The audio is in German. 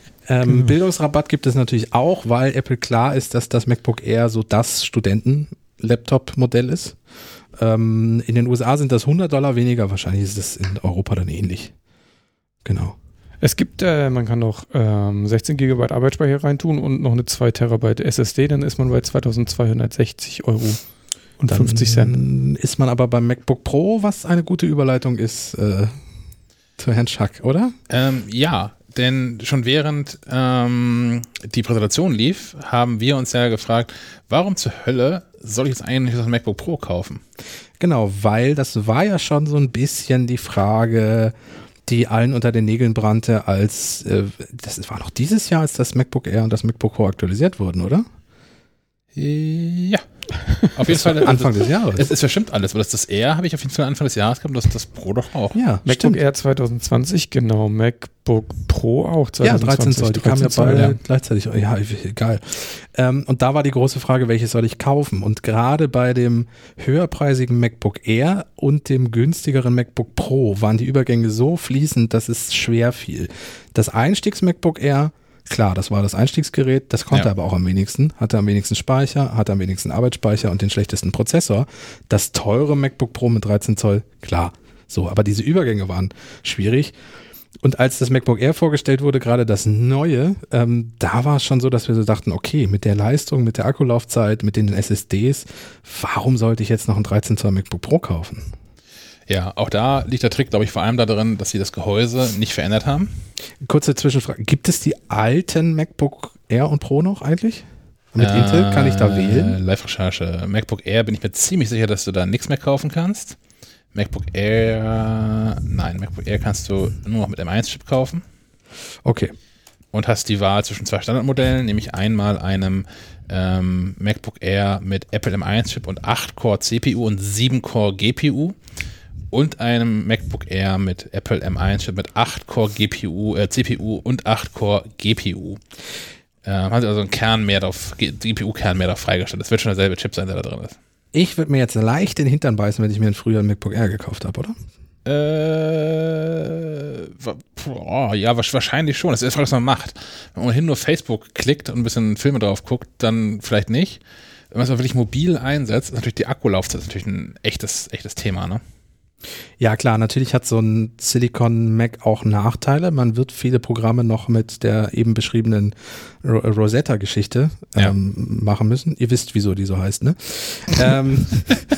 Ähm, Genau. Bildungsrabatt gibt es natürlich auch, weil Apple klar ist, dass das MacBook Air so das Studenten-Laptop-Modell ist. Ähm, in den USA sind das 100 Dollar weniger, wahrscheinlich ist es in Europa dann ähnlich. Genau. Es gibt, äh, man kann noch ähm, 16 GB Arbeitsspeicher reintun und noch eine 2 Terabyte SSD, dann ist man bei 2260 Euro und Dann 50 Cent. ist man aber beim MacBook Pro, was eine gute Überleitung ist äh, zu Herrn Schack, oder? Ähm, ja, denn schon während ähm, die Präsentation lief, haben wir uns ja gefragt, warum zur Hölle soll ich jetzt eigentlich das MacBook Pro kaufen? Genau, weil das war ja schon so ein bisschen die Frage, die allen unter den Nägeln brannte, als äh, das war noch dieses Jahr, als das MacBook Air und das MacBook Pro aktualisiert wurden, oder? Ja, auf jeden Fall. Anfang des Jahres. Es, es verstimmt alles, weil das, das Air habe ich auf jeden Fall Anfang des Jahres gehabt, das, das Pro doch auch. ja, MacBook stimmt. Air 2020, genau. MacBook Pro auch Ja, 2020. 13 Zoll, die kamen ja 13 Zoll, beide ja. gleichzeitig. Ja, egal. Ähm, und da war die große Frage, welches soll ich kaufen? Und gerade bei dem höherpreisigen MacBook Air und dem günstigeren MacBook Pro waren die Übergänge so fließend, dass es schwer fiel. Das Einstiegs-MacBook Air, klar, das war das Einstiegsgerät, das konnte Ja. aber auch am wenigsten, hatte am wenigsten Speicher, hatte am wenigsten Arbeitsspeicher und den schlechtesten Prozessor. Das teure MacBook Pro mit 13 Zoll, klar. So, aber diese Übergänge waren schwierig. Und als das MacBook Air vorgestellt wurde, gerade das neue, ähm, da war es schon so, dass wir so dachten, okay, mit der Leistung, mit der Akkulaufzeit, mit den SSDs, warum sollte ich jetzt noch ein 13 Zoll MacBook Pro kaufen? Ja, auch da liegt der Trick, glaube ich, vor allem darin, dass sie das Gehäuse nicht verändert haben. Kurze Zwischenfrage, gibt es die alten MacBook Air und Pro noch eigentlich? Mit Äh, Intel kann ich da wählen? Live-Recherche. MacBook Air bin ich mir ziemlich sicher, dass du da nichts mehr kaufen kannst. MacBook Air, nein, MacBook Air kannst du nur noch mit M1-Chip kaufen Okay. und hast die Wahl zwischen zwei Standardmodellen, nämlich einmal einem ähm, MacBook Air mit Apple M1-Chip und 8-Core CPU und 7-Core GPU und einem MacBook Air mit Apple M1-Chip mit 8-Core GPU, äh, CPU und 8-Core GPU. Äh, haben sie also einen Kern mehr drauf, GPU-Kern mehr drauf freigestellt. Das wird schon derselbe Chip sein, der da drin ist. Ich würde mir jetzt leicht den Hintern beißen, wenn ich mir ein früher ein MacBook Air gekauft habe, oder? Äh, boah, ja, wahrscheinlich schon. Das ist die Frage, was man macht. Wenn man ohnehin nur Facebook klickt und ein bisschen Filme drauf guckt, dann vielleicht nicht. Wenn man es wirklich mobil einsetzt, ist natürlich die Akkulaufzeit natürlich ein echtes, echtes Thema, ne? Ja, klar, natürlich hat so ein Silicon Mac auch Nachteile. Man wird viele Programme noch mit der eben beschriebenen Ro Rosetta-Geschichte Ja. ähm, machen müssen. Ihr wisst, wieso die so heißt, ne? ähm,